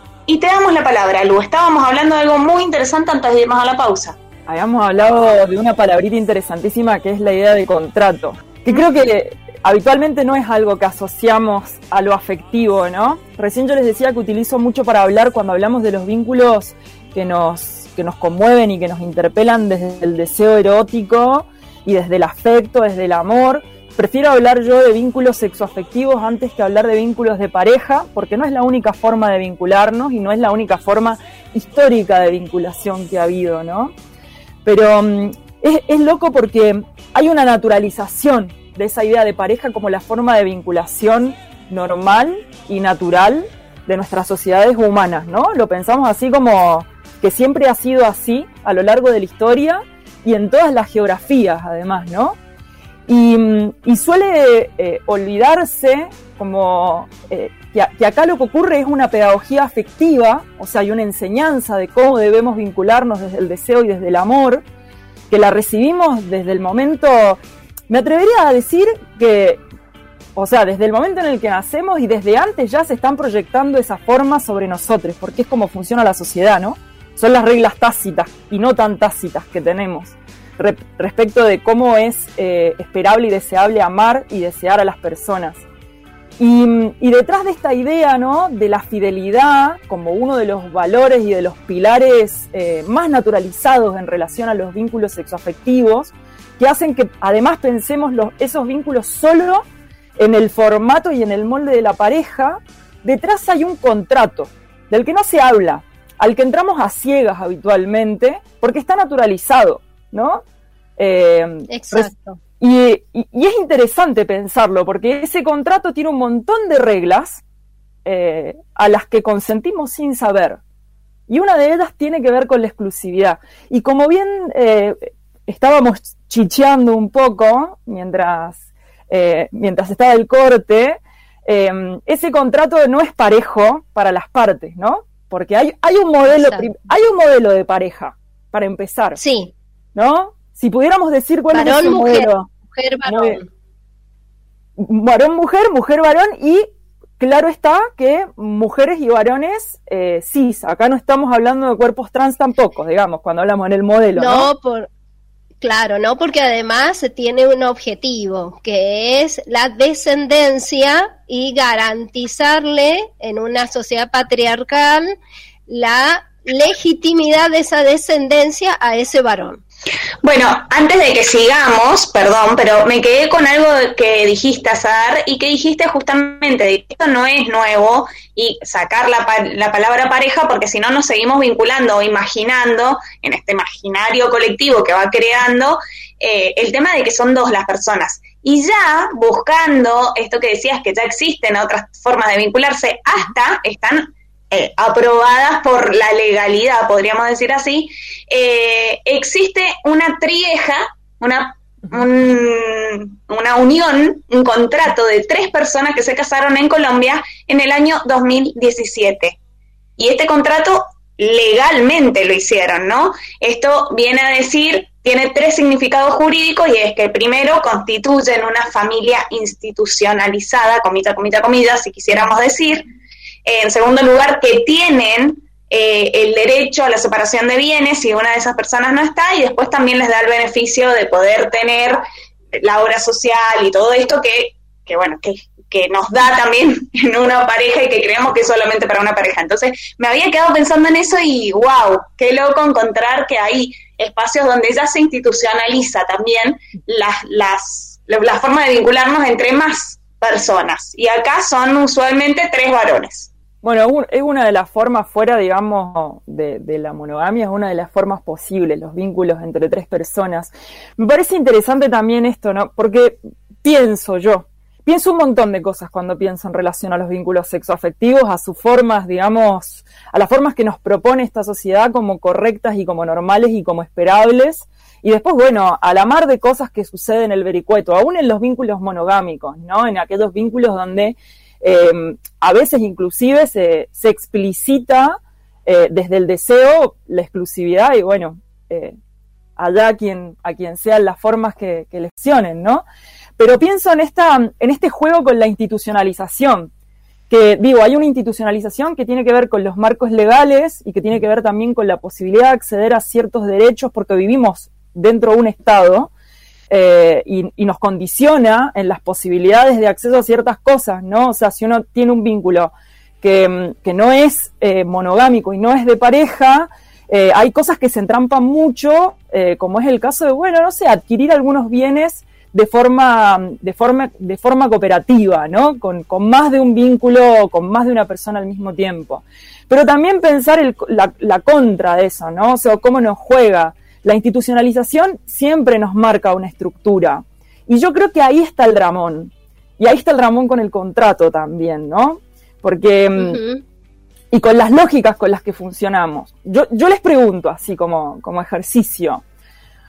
y te damos la palabra, Lu. Estábamos hablando de algo muy interesante antes de irnos a la pausa. Habíamos hablado de una palabrita interesantísima que es la idea de contrato, que creo que habitualmente no es algo que asociamos a lo afectivo, ¿no? Recién yo les decía que utilizo mucho para hablar cuando hablamos de los vínculos que nos, que nos conmueven y que nos interpelan desde el deseo erótico y desde el afecto, desde el amor. Prefiero hablar yo de vínculos sexoafectivos antes que hablar de vínculos de pareja, porque no es la única forma de vincularnos y no es la única forma histórica de vinculación que ha habido, ¿no? Pero mm, es, es loco porque hay una naturalización de esa idea de pareja como la forma de vinculación normal y natural de nuestras sociedades humanas, ¿no? Lo pensamos así como que siempre ha sido así a lo largo de la historia y en todas las geografías, además, ¿no? Y, suele eh, olvidarse como eh, que, que, acá lo que ocurre es una pedagogía afectiva, o sea, hay una enseñanza de cómo debemos vincularnos desde el deseo y desde el amor, que la recibimos desde el momento me atrevería a decir que, o sea, desde el momento en el que nacemos y desde antes ya se están proyectando esa forma sobre nosotros, porque es como funciona la sociedad, ¿no? Son las reglas tácitas y no tan tácitas que tenemos respecto de cómo es eh, esperable y deseable amar y desear a las personas. Y, detrás de esta idea ¿no? de la fidelidad como uno de los valores y de los pilares eh, más naturalizados en relación a los vínculos sexoafectivos, que hacen que además pensemos los, esos vínculos solo en el formato y en el molde de la pareja, detrás hay un contrato del que no se habla, al que entramos a ciegas habitualmente, porque está naturalizado, ¿no? Eh, Exacto. Y, es interesante pensarlo, porque ese contrato tiene un montón de reglas eh, a las que consentimos sin saber. Y una de ellas tiene que ver con la exclusividad. Y como bien eh, estábamos chicheando un poco mientras, eh, mientras estaba el corte, ese contrato no es parejo para las partes, ¿no? Porque hay, hay, un modelo, hay un modelo de pareja, para empezar. Sí. ¿No? Si pudiéramos decir cuál es ese mujer, modelo. Mujer, varón. Varón, mujer, mujer, varón y claro está que mujeres y varones eh, cis. Acá no estamos hablando de cuerpos trans tampoco, digamos, cuando hablamos en el modelo. No, por, claro, no, porque además se tiene un objetivo, que es la descendencia y garantizarle en una sociedad patriarcal la legitimidad de esa descendencia a ese varón. Bueno, antes de que sigamos, perdón, pero me quedé con algo que dijiste, Azar, y que dijiste justamente, esto no es nuevo, y sacar la, la palabra pareja, porque si no nos seguimos vinculando o imaginando, en este imaginario colectivo que va creando, eh, el tema de que son dos las personas. Y ya buscando esto que decías, que ya existen otras formas de vincularse, hasta están eh, aprobadas por la legalidad, podríamos decir así, eh, existe una trieja, una, una unión, un contrato de tres personas que se casaron en Colombia en el año 2017. Y este contrato legalmente lo hicieron, ¿no? Esto viene a decir, tiene tres significados jurídicos y es que primero constituyen una familia institucionalizada, comita, comita, comida, si quisiéramos decir, en segundo lugar, que tienen eh, el derecho a la separación de bienes si una de esas personas no está, y después también les da el beneficio de poder tener la obra social y todo esto que, que bueno, que, que nos da también en una pareja y que creemos que es solamente para una pareja. Entonces, me había quedado pensando en eso y wow, qué loco encontrar que hay espacios donde ya se institucionaliza también las, las, la forma de vincularnos entre más personas. Y acá son usualmente tres varones. Bueno, es una de las formas fuera, digamos, de, la monogamia, es una de las formas posibles, los vínculos entre tres personas. Me parece interesante también esto, ¿no? Porque pienso yo, pienso un montón de cosas cuando pienso en relación a los vínculos sexoafectivos, a sus formas, digamos, a las formas que nos propone esta sociedad como correctas y como normales y como esperables. Y después, bueno, a la mar de cosas que suceden en el vericueto, aún en los vínculos monogámicos, ¿no? En aquellos vínculos donde Em, a veces inclusive se, se explicita eh, desde el deseo la exclusividad y bueno, eh, allá quien, a quien sean las formas que, que leccionen, ¿no? Pero pienso en, esta, en este juego con la institucionalización, que digo, hay una institucionalización que tiene que ver con los marcos legales y que tiene que ver también con la posibilidad de acceder a ciertos derechos porque vivimos dentro de un Estado eh, y, nos condiciona en las posibilidades de acceso a ciertas cosas, ¿no? O sea, si uno tiene un vínculo que, mm, no es eh, monogámico y no es de pareja, eh, hay cosas que se entrampan mucho, como es el caso de, bueno, no sé, adquirir algunos bienes de forma, de forma, de forma cooperativa, ¿no? Con, más de un vínculo, con más de una persona al mismo tiempo. Pero también pensar la, la, contra de eso, ¿no? O sea, cómo nos juega la institucionalización siempre nos marca una estructura. Y yo creo que ahí está el dramón. Y ahí está el dramón con el contrato también, ¿no? Porque... Mm, y con las lógicas con las que funcionamos. Yo, yo les pregunto, así como, como ejercicio,